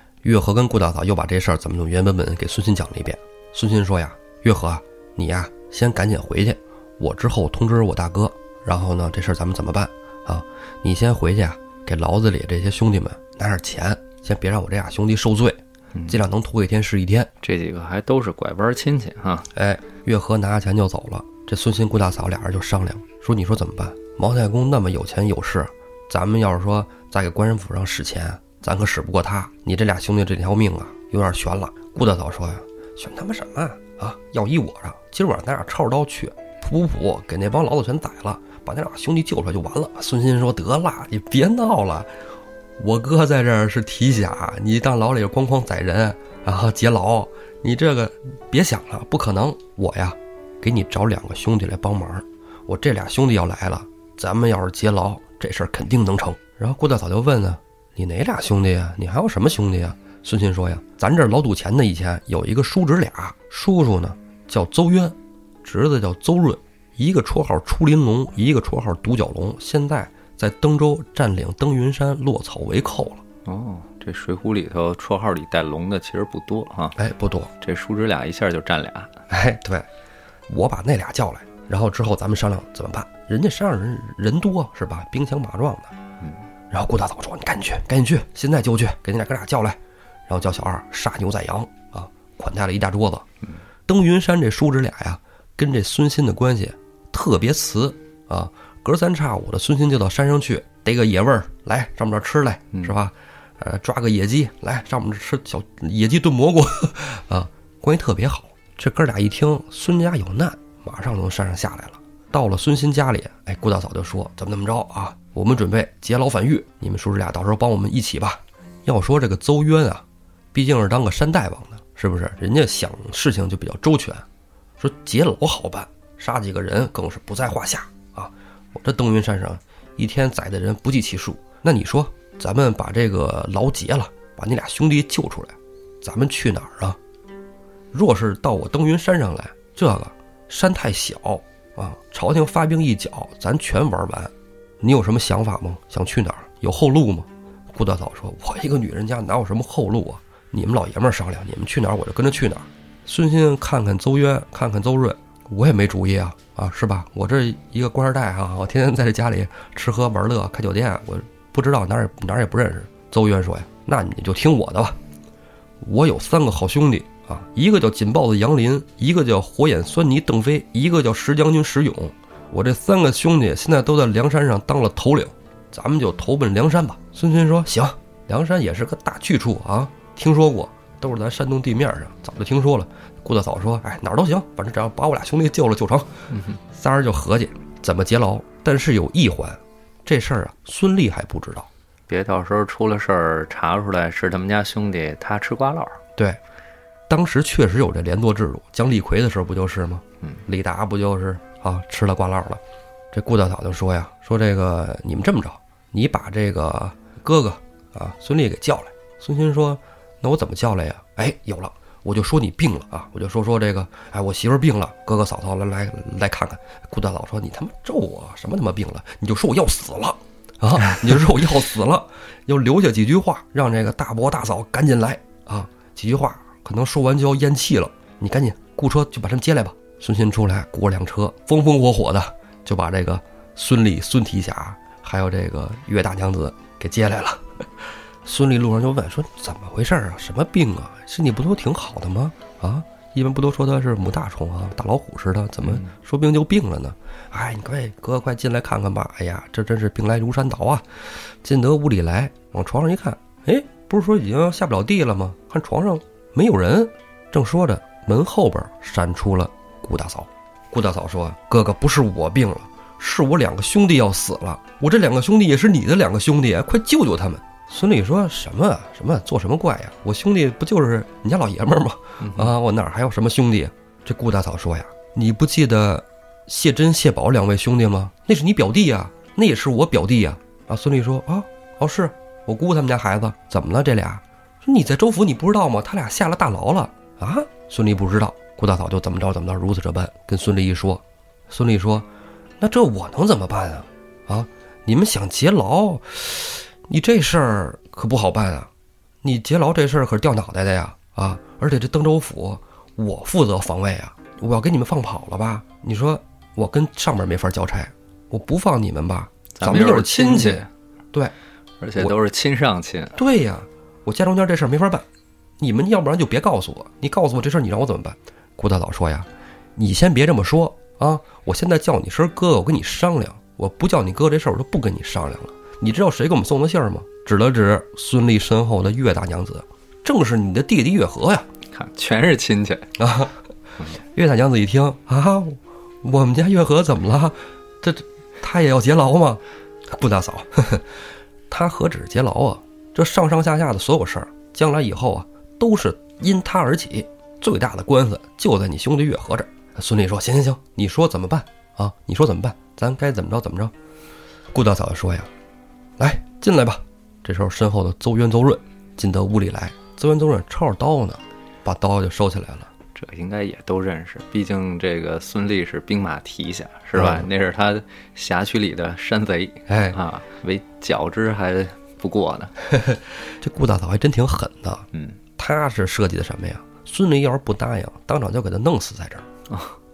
月和跟顾大嫂又把这事儿怎么怎么原原本本给孙新讲了一遍。孙新说呀：“月和啊，你呀、先赶紧回去，我之后通知我大哥，然后呢，这事儿咱们怎么办啊？你先回去啊，给牢子里这些兄弟们拿点钱，先别让我这俩兄弟受罪，嗯尽量能拖一天是一天。”这几个还都是拐弯亲戚哈、哎，月和拿着钱就走了。这孙鑫、顾大嫂俩人就商量说：“你说怎么办？毛太公那么有钱有势，咱们要是说再给官人府上使钱，咱可使不过他。你这俩兄弟这条命啊，有点悬了。”顾大嫂说：“呀，悬他妈什么啊啊？要依我上，今儿晚上咱俩抄着刀去，噗噗噗，给那帮老子全宰了，把那俩兄弟救出来就完了。”孙鑫说：“得啦，你别闹了，我哥在这儿是提辖，你到牢里哐哐宰人，然后劫牢，你这个别想了，不可能！我呀，给你找两个兄弟来帮忙。我这俩兄弟要来了，咱们要是劫牢，这事儿肯定能成。然后顾大嫂就问呢：“你哪俩兄弟啊？你还有什么兄弟啊？”孙鑫说：“呀，咱这儿老赌钱的以前有一个叔侄俩，叔叔呢叫邹渊，侄子叫邹润，一个绰号出林龙，一个绰号独角龙。现在在登州占领登云山，落草为寇了。哦，这《水浒》里头绰号里带龙的其实不多哈、哎，不多，这叔侄俩一下就占俩。哎，对，我把那俩叫来，然后之后咱们商量怎么办。人家山上人人多是吧？兵强马壮的。嗯。然后顾大嫂说：“你赶紧去，赶紧去，现在就去，给那俩哥俩叫来。”然后叫小二杀牛宰羊啊，款待了一大桌子。登云山这叔侄俩呀，跟这孙鑫的关系特别慈啊，隔三差五的孙鑫就到山上去逮个野味儿来上我们这儿吃来，是吧？呃，抓个野鸡来上我们这儿吃小野鸡炖蘑菇啊，关系特别好。这哥俩一听孙家有难，马上从山上下来了。到了孙鑫家里，哎，顾大嫂就说：“怎么怎么着啊？我们准备劫牢反狱，你们叔侄俩到时候帮我们一起吧。”要说这个邹渊啊，毕竟是当个山大王的，是不是？人家想事情就比较周全。说劫牢好办，杀几个人更是不在话下啊！我这登云山上一天宰的人不计其数。那你说，咱们把这个牢劫了，把你俩兄弟救出来，咱们去哪儿啊？若是到我登云山上来，这个山太小啊，朝廷发兵一剿，咱全玩完。你有什么想法吗？想去哪儿？有后路吗？顾大嫂说：“我一个女人家哪有什么后路啊？你们老爷们儿商量，你们去哪儿我就跟着去哪儿。”孙鑫看看邹渊，看看邹润，我也没主意啊啊，是吧？我这一个官二代啊，我天天在这家里吃喝玩乐，开酒店，我不知道哪儿也哪儿也不认识。邹渊说：“呀，那你就听我的吧。我有三个好兄弟啊，一个叫锦豹子杨林，一个叫火眼狻猊邓飞，一个叫石将军石勇。我这三个兄弟现在都在梁山上当了头领，啊咱们就投奔梁山吧。孙权说：“行，梁山也是个大去处啊，听说过，都是咱山东地面上，早就听说了。”顾大嫂说：“哎，哪儿都行，反正只要把我俩兄弟救了就成。”仨人就合计怎么劫牢，但是有一环，这事儿啊，孙俪还不知道。别到时候出了事儿，查出来是他们家兄弟，他吃瓜落。对，当时确实有这连坐制度，江立奎的时候不就是吗？嗯，李达不就是啊，吃了瓜落了。这顾大嫂就说呀，说这个你们这么着，你把这个哥哥啊孙俪给叫来。孙鑫说，那我怎么叫来呀？哎，有了。我就说你病了啊，我就说说这个，哎，我媳妇儿病了，哥哥嫂嫂来来来看看。顾大嫂说：“你他妈咒我什么他妈病了？你就说我要死了啊！你就说我要死了，要留下几句话，让这个大伯大嫂赶紧来啊！几句话可能说完就要咽气了，你赶紧雇车就把他们接来吧。”孙鑫出来雇了辆车，风风火火的就把这个孙俪、孙提辖还有这个岳大娘子给接来了。孙俪路上就问说：“怎么回事儿啊？什么病啊？身体不都挺好的吗？啊，一般不都说他是母大虫啊，大老虎似的，怎么说病就病了呢？哎，你快哥快进来看看吧！哎呀，这真是病来如山倒啊！进得屋里来，往床上一看，哎，不是说已经下不了地了吗？看床上没有人，正说着，门后边闪出了顾大嫂。顾大嫂说：“哥哥，不是我病了，是我两个兄弟要死了。我这两个兄弟也是你的两个兄弟，啊快救救他们！”孙俪说什么啊什么做什么怪呀？我兄弟不就是你家老爷们儿吗？啊，我哪儿还有什么兄弟啊？这顾大嫂说呀，你不记得谢珍、谢宝两位兄弟吗？那是你表弟呀、那也是我表弟呀、啊。孙俪说啊，哦，是我姑他们家孩子，怎么了？这俩？说你在州府你不知道吗？他俩下了大牢了啊？孙俪不知道，顾大嫂就怎么着怎么着，如此这般跟孙俪一说，孙俪说：“那这我能怎么办啊？啊，你们想劫牢，你这事儿可不好办啊！你劫牢这事儿可是掉脑袋的呀！啊，而且这登州府我负责防卫啊，我要给你们放跑了吧？你说我跟上面没法交差，我不放你们吧？咱们们又又是是亲戚戚，，对而且都是亲上亲。对呀，我家中间这事儿没法办，你们要不然就别告诉我，你告诉我这事儿你让我怎么办？顾大嫂说呀，你先别这么说啊，我现在叫你声哥哥，我跟你商量，我不叫你哥这事儿我就不跟你商量了。你知道谁给我们送的信儿吗？指了指孙俪身后的岳大娘子，正是你的弟弟岳和呀。看，全是亲戚，啊， 岳大娘子一听啊，我们家月和怎么了？这这他也要劫牢吗？顾大嫂， 呵呵他何止劫牢啊？这上上下下的所有事儿，将来以后啊，都是因他而起。最大的官司就在你兄弟月和这儿。孙俪说：“行行行，你说怎么办啊？你说怎么办？咱该怎么着怎么着？”顾大嫂就说：“呀，来进来吧。”这时候，身后的邹渊、邹润进到屋里来。邹渊、邹润抄着刀呢，把刀就收起来了。这应该也都认识。毕竟这个孙俪是兵马提辖，是吧？嗯那是他辖区里的山贼哎，啊，为较之还不过呢。这顾大嫂还真挺狠的，嗯，她是设计的什么呀？孙俪要是不答应，当场就给他弄死在这儿